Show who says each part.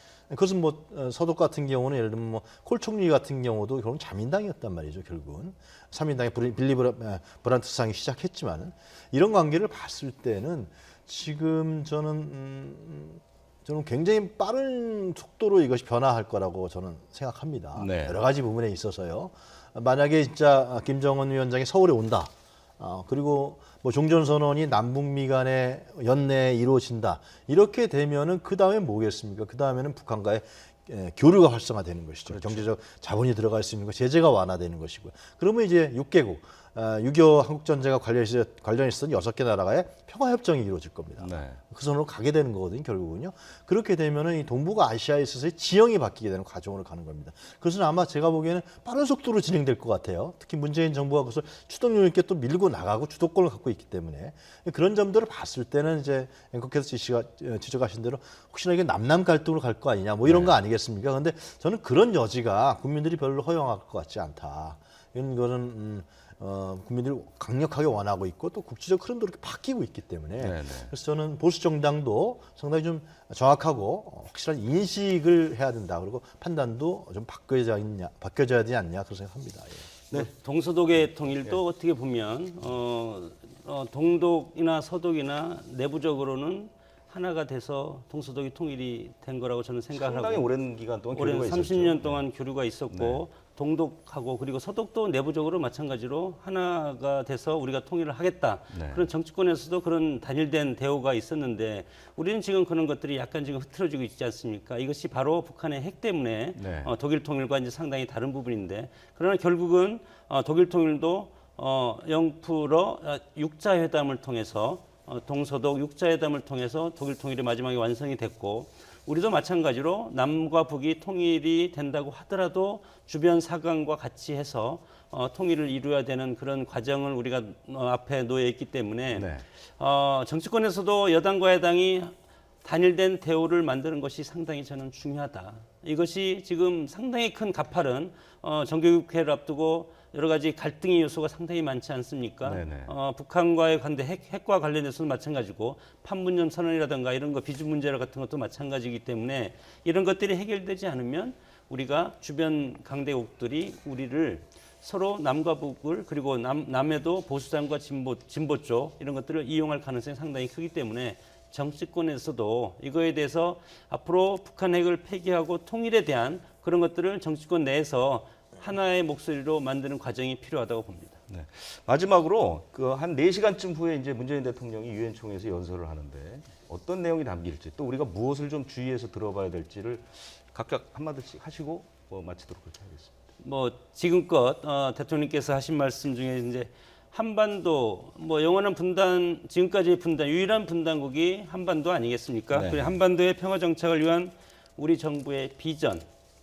Speaker 1: 그것은 뭐 어, 서독 같은 경우는 예를 들면 뭐 콜총리 같은 경우도 결국 자민당이었단 말이죠 결국은 삼인당의 빌리 에, 브란트 상이 시작했지만은 이런 관계를 봤을 때는 지금 저는 음, 저는 굉장히 빠른 속도로 이것이 변화할 거라고 저는 생각합니다.
Speaker 2: 네.
Speaker 1: 여러 가지 부분에 있어서요. 만약에 진짜 김정은 위원장이 서울에 온다. 어, 그리고 뭐 종전선언이 남북미 간의 연내에 이루어진다. 이렇게 되면은 그 다음에 뭐겠습니까? 그 다음에는 북한과의 에, 교류가 활성화되는 것이죠. 경제적 자본이 들어갈 수 있는 거, 제재가 완화되는 것이고요. 그러면 이제 6개국, 어, 6.25 한국전쟁과 관련해서 관련있었던 여섯 개 나라가의 평화협정이 이루어질 겁니다.
Speaker 2: 네.
Speaker 1: 그 선으로 가게 되는 거거든요, 결국은요. 그렇게 되면은 이 동북아 아시아에 있어서의 지형이 바뀌게 되는 과정으로 가는 겁니다. 그것은 아마 제가 보기에는 빠른 속도로 진행될 것 같아요. 특히 문재인 정부가 그것을 추동력 있게 또 밀고 나가고 주도권을 갖고 있기 때문에 그런 점들을 봤을 때는 이제 앵커께서 지시가, 어, 지적하신 대로 혹시나 이게 남남 갈등으로 갈 거 아니냐 뭐 이런 거 아니겠습니까? 근데 저는 그런 여지가 국민들이 별로 허용할 것 같지 않다. 이런 거는 음, 어, 국민들이 강력하게 원하고 있고 또 국제적 흐름도 이렇게 바뀌고 있기 때문에
Speaker 2: 네, 네.
Speaker 1: 그래서 저는 보수 정당도 상당히 좀 정확하고 어, 확실한 인식을 해야 된다. 그리고 판단도 좀 바뀌어야 있냐, 바뀌어져야 되지 않냐 그런 생각합니다. 예.
Speaker 3: 네. 동서독의 통일도 어떻게 보면 어, 어, 동독이나 서독이나 내부적으로는 하나가 돼서 동서독이 통일이 된 거라고 저는 생각을
Speaker 2: 상당히
Speaker 3: 하고
Speaker 2: 오랜 기간 동안
Speaker 3: 올해
Speaker 2: 교류가 있었죠.
Speaker 3: 30년 동안 교류가 있었고 동독하고 그리고 서독도 내부적으로 마찬가지로 하나가 돼서 우리가 통일을 하겠다.
Speaker 2: 네.
Speaker 3: 그런 정치권에서도 그런 단일된 대우가 있었는데 우리는 지금 그런 것들이 약간 지금 흐트러지고 있지 않습니까? 이것이 바로 북한의 핵 때문에
Speaker 2: 네.
Speaker 3: 어, 독일 통일과 이제 상당히 다른 부분인데 그러나 결국은 어, 독일 통일도 어, 0% 육자 회담을 통해서 어, 동서독 육자 회담을 통해서 독일 통일이 마지막에 완성이 됐고 우리도 마찬가지로 남과 북이 통일이 된다고 하더라도 주변 사강과 같이 해서 어, 통일을 이루어야 되는 그런 과정을 우리가 어, 앞에 놓여 있기 때문에
Speaker 2: 네.
Speaker 3: 어, 정치권에서도 여당과 야당이 단일된 대우를 만드는 것이 상당히 저는 중요하다. 이것이 지금 상당히 큰 가파른 어, 정교육회를 앞두고 여러 가지 갈등의 요소가 상당히 많지 않습니까?
Speaker 2: 네네.
Speaker 3: 어, 북한과의 관대 핵, 핵과 관련해서도 마찬가지고 판문점 선언이라든가 이런 거 비준 문제 같은 것도 마찬가지이기 때문에 이런 것들이 해결되지 않으면 우리가 주변 강대국들이 우리를 서로 남과 북을 그리고 남, 남에도 보수당과 진보, 진보 쪽 이런 것들을 이용할 가능성이 상당히 크기 때문에 정치권에서도 이거에 대해서 앞으로 북한 핵을 폐기하고 통일에 대한 그런 것들을 정치권 내에서 하나의 목소리로 만드는 과정이 필요하다고 봅니다.
Speaker 2: 네. 마지막으로 그 한 4시간쯤 후에 이제 문재인 대통령이 유엔 총회에서 연설을 하는데 어떤 내용이 담길지 또 우리가 무엇을 좀 주의해서 들어봐야 될지를 각각 한마디씩 하시고 뭐 마치도록 그렇게 하겠습니다.
Speaker 3: 뭐 지금껏 어, 대통령께서 하신 말씀 중에 이제 한반도 뭐 영원한 분단 지금까지 분단 유일한 분단국이 한반도 아니겠습니까?
Speaker 2: 네.
Speaker 3: 그리고 한반도의 평화 정착을 위한 우리 정부의 비전